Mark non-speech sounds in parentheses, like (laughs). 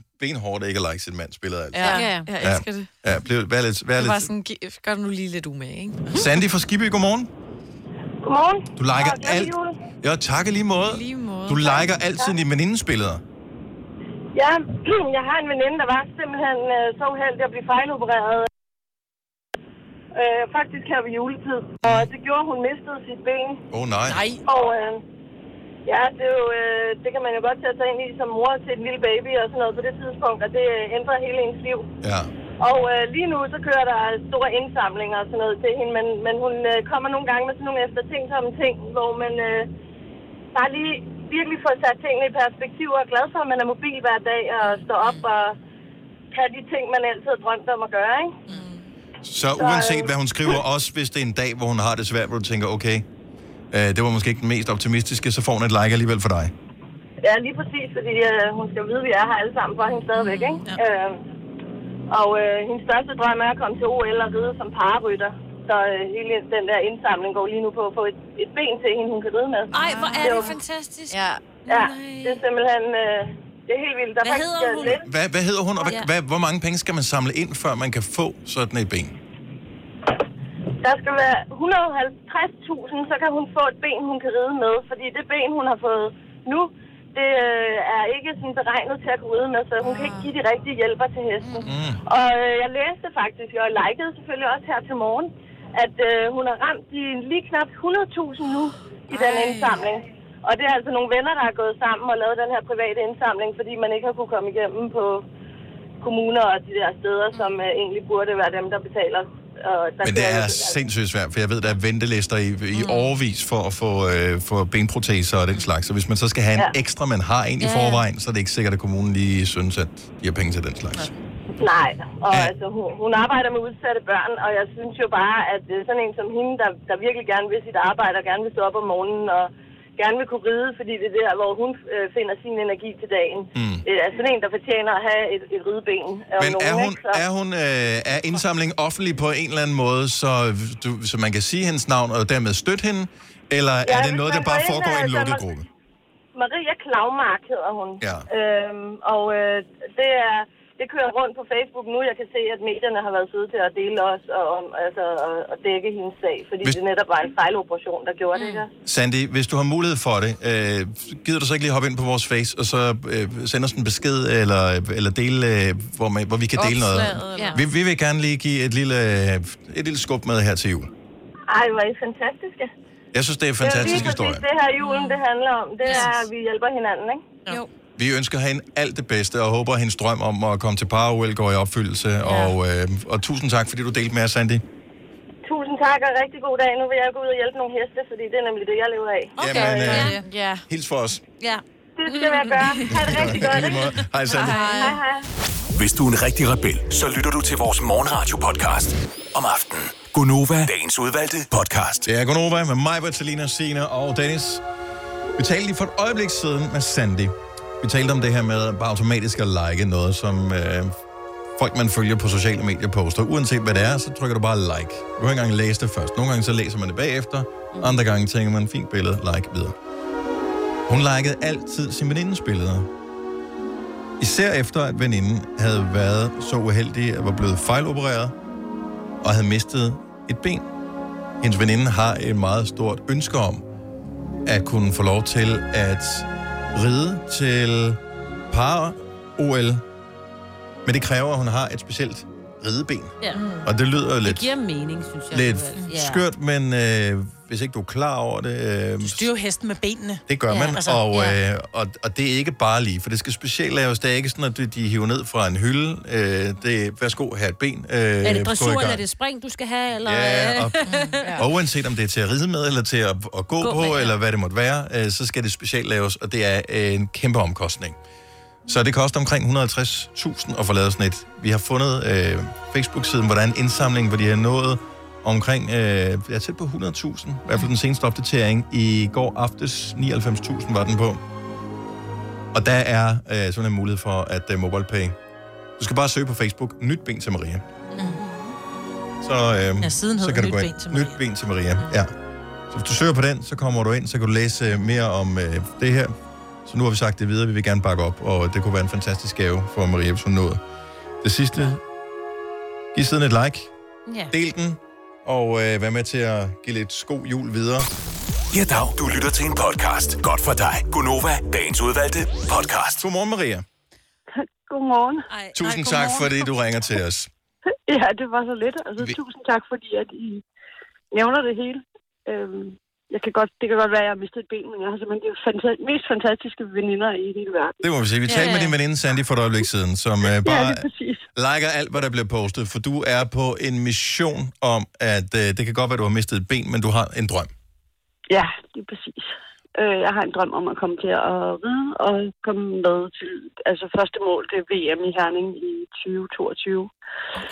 Benhårdt ikke at like sit mands billede. Altså. Ja, ja, jeg elsker det. Ja, bliv, vær lidt, vær Det var lidt. sådan, gi- gør det nu lige lidt umage, ikke? Sandy fra Skibby, godmorgen. Godmorgen. Du liker alt. Ja, tak i lige måde. Lige måde. Du liker altid dine venindes billeder. Ja, (clears throat) jeg har en veninde, der var simpelthen øh, så uheldig at blive fejlopereret. Øh, faktisk her ved juletid. Og det gjorde, at hun mistede sit ben. Åh, oh, nej. Nej. Og øh, ja, det, er jo, øh, det kan man jo godt tage sig ind i som mor til et lille baby og sådan noget på det tidspunkt, og det øh, ændrer hele ens liv. Ja. Og øh, lige nu, så kører der store indsamlinger og sådan noget til hende, men, men hun øh, kommer nogle gange med sådan nogle eftertænksomme ting, hvor man øh, bare lige, virkelig fået sat tingene i perspektiv og er glad for, at man er mobil hver dag og står op og kan de ting, man altid har drømt om at gøre, ikke? Så uanset hvad hun skriver, også hvis det er en dag, hvor hun har det svært, hvor du tænker, okay, øh, det var måske ikke den mest optimistiske, så får hun et like alligevel for dig. Ja, lige præcis, fordi øh, hun skal vide, at vi er her alle sammen for hende stadigvæk, ikke? Ja. Øh, og øh, hendes største drøm er at komme til OL og ride som parrytter. Så øh, hele den der indsamling går lige nu på at få et, et ben til hende, hun kan ride med. Ej, hvor er det fantastisk. Ja, ja det er simpelthen... Øh, det er helt vildt. Der er Hvad faktisk, hedder øh, hun? Lidt, Hvad, hvad hedder hun, og hvad, Ja. hvad, hvor mange penge skal man samle ind, før man kan få sådan et ben? der skal være 150.000, så kan hun få et ben, hun kan ride med. Fordi det ben, hun har fået nu, det øh, er ikke sådan beregnet til at kunne ride med, så hun kan ikke give de rigtige hjælper til hesten. Mm. Og øh, jeg læste faktisk, og jeg likede selvfølgelig også her til morgen, at øh, hun har ramt de lige knap 100.000 nu i den indsamling. Og det er altså nogle venner, der er gået sammen og lavet den her private indsamling, fordi man ikke har kunne komme igennem på kommuner og de der steder, som øh, egentlig burde være dem, der betaler. Og der Men det er sindssygt svært, for jeg ved, der er ventelister i, i overvis for at få, øh, få benproteser og den slags. Så hvis man så skal have en Ja. ekstra, man har en i Ja, ja. forvejen, så er det ikke sikkert, at kommunen lige synes, at de har penge til den slags. Nej, og altså, hun, hun arbejder med udsatte børn, og jeg synes jo bare, at øh, sådan en som hende, der, der virkelig gerne vil sit arbejde, og gerne vil stå op om morgenen, og gerne vil kunne ride, fordi det er der, hvor hun øh, finder sin energi til dagen. Mm. Øh, er sådan en, der fortjener at have et, et rideben. af Men er nogen, hun, ikke? Så- er hun øh, er indsamlingen offentlig på en eller anden måde, så, du, så man kan sige hendes navn og dermed støtte hende? Eller ja, er Ja, det hvis noget, man der bare går ind, foregår i en altså, lukket man- gruppe? Maria Klavmark hedder hun. Ja. Øhm, og øh, det er det kører rundt på Facebook nu. Jeg kan se, at medierne har været søde til at dele os og, om, altså, og, og dække hendes sag, fordi Hvis- Hvis... det netop var en fejloperation, der gjorde mm. det her. Sandy, hvis du har mulighed for det, øh, gider du så ikke lige hoppe ind på vores face, og så øh, sende os en besked, eller, eller dele, øh, hvor, man, hvor vi kan dele noget? Opslaget, eller- Vi, vi vil gerne lige give et lille, øh, et lille skub med her til jul. Ej, hvor er I fantastiske. Jeg synes, det er en det er fantastisk lige historie. præcis det her julen, det handler om. Det er, at vi hjælper hinanden, ikke? Jo. Vi ønsker hende alt det bedste, og håber, at hendes drøm om at komme til Parallel går i opfyldelse. Ja. Og, øh, og tusind tak, fordi du delte med os, Sandy. Tusind tak, og rigtig god dag. Nu vil jeg gå ud og hjælpe nogle heste, fordi det er nemlig det, jeg lever af. Okay. Jamen, øh, Ja. ja. Hils for os. ja. Det skal jeg gøre. Ha' (laughs) det rigtig godt. I lige måde. Hej, Sandy. Hej, hej. Hvis du er en rigtig rebel, så lytter du til vores morgenradio-podcast om aftenen. Gunova, dagens udvalgte podcast. Det er Gonova med mig, Bertalina, Sina og Dennis. Vi talte lige for et øjeblik siden med Sandy. Vi talte om det her med bare automatisk at like noget, som øh, folk, man følger på sociale medier, poster. Uanset hvad det er, så trykker du bare like. Du kan ikke engang læse det først. Nogle gange så læser man det bagefter. Andre gange tænker man, fint billede, like videre. Hun likede altid sin venindes billeder. Især efter, at veninden havde været så uheldig, at var blevet fejlopereret og havde mistet et ben. Hendes veninde har et meget stort ønske om at kunne få lov til at ride til par-OL. Men det kræver, at hun har et specielt rideben. Ja. Og det lyder Det lidt, giver mening, synes jeg. lidt alligevel. skørt, men øh, hvis ikke du er klar over det... Øh, Styrer jo hesten med benene. det gør Ja, man, altså, og, ja. øh, og, og det er ikke bare lige, for det skal specielt laves. Det er ikke sådan, at de- de hiver ned fra en hylde. Øh, det er, værsgo, her er et ben. Øh, Er det dressur, eller er det spring, du skal have? Eller, øh? (laughs) Ja, og, Ja. og uanset om det er til at ride med, eller til at, at gå, gå på, med, med, ja. eller hvad det måtte være, øh, så skal det specielt laves, og det er øh, en kæmpe omkostning. Så det koster omkring 150.000 at få lavet sådan et. Vi har fundet øh, Facebook-siden, hvor der er en indsamling, hvor de har nået omkring, øh, jeg er tæt på 100.000, i hvert fald den seneste opdatering. I går aftes 99.000 var den på. Og der er øh, simpelthen mulighed for at øh, MobilePay. Du skal bare søge på Facebook, nyt ben til Maria. Så, øh, Ja, siden så hedder kan du Nyt gå ind. ben til Nyt ben til Maria. Ja. Så hvis du søger på den, så kommer du ind, så kan du læse øh, mere om øh, det her. Så nu har vi sagt det videre, vi vil gerne bakke op, og det kunne være en fantastisk gave for Maria, hvis hun nåede. Det sidste, giv siden et like, Ja. del den, og øh, vær med til at give lidt god jul videre. Ja, dag. Du lytter til en podcast. Godt for dig. Gunova, dagens udvalgte podcast. Godmorgen, Maria. (laughs) Godmorgen. Ej, Tusind tak, fordi du ringer til os. (laughs) Ja, det var så lidt. Altså, Vi... tusind tak, fordi at I nævner det hele. Øhm, jeg kan godt, det kan godt være, at jeg har mistet et ben, men jeg har simpelthen de fanta- mest fantastiske veninder i hele verden. Det må vi sige. Vi Ja, talte med ja. din veninde Sandy for et øjeblik siden, som øh, bare lige præcis. liker alt, hvad der bliver postet, for du er på en mission om, at øh, det kan godt være, du har mistet et ben, men du har en drøm. Ja, det er præcis. Øh, jeg har en drøm om at komme til at ride og komme med til... Altså første mål, det er VM i Herning i 2022.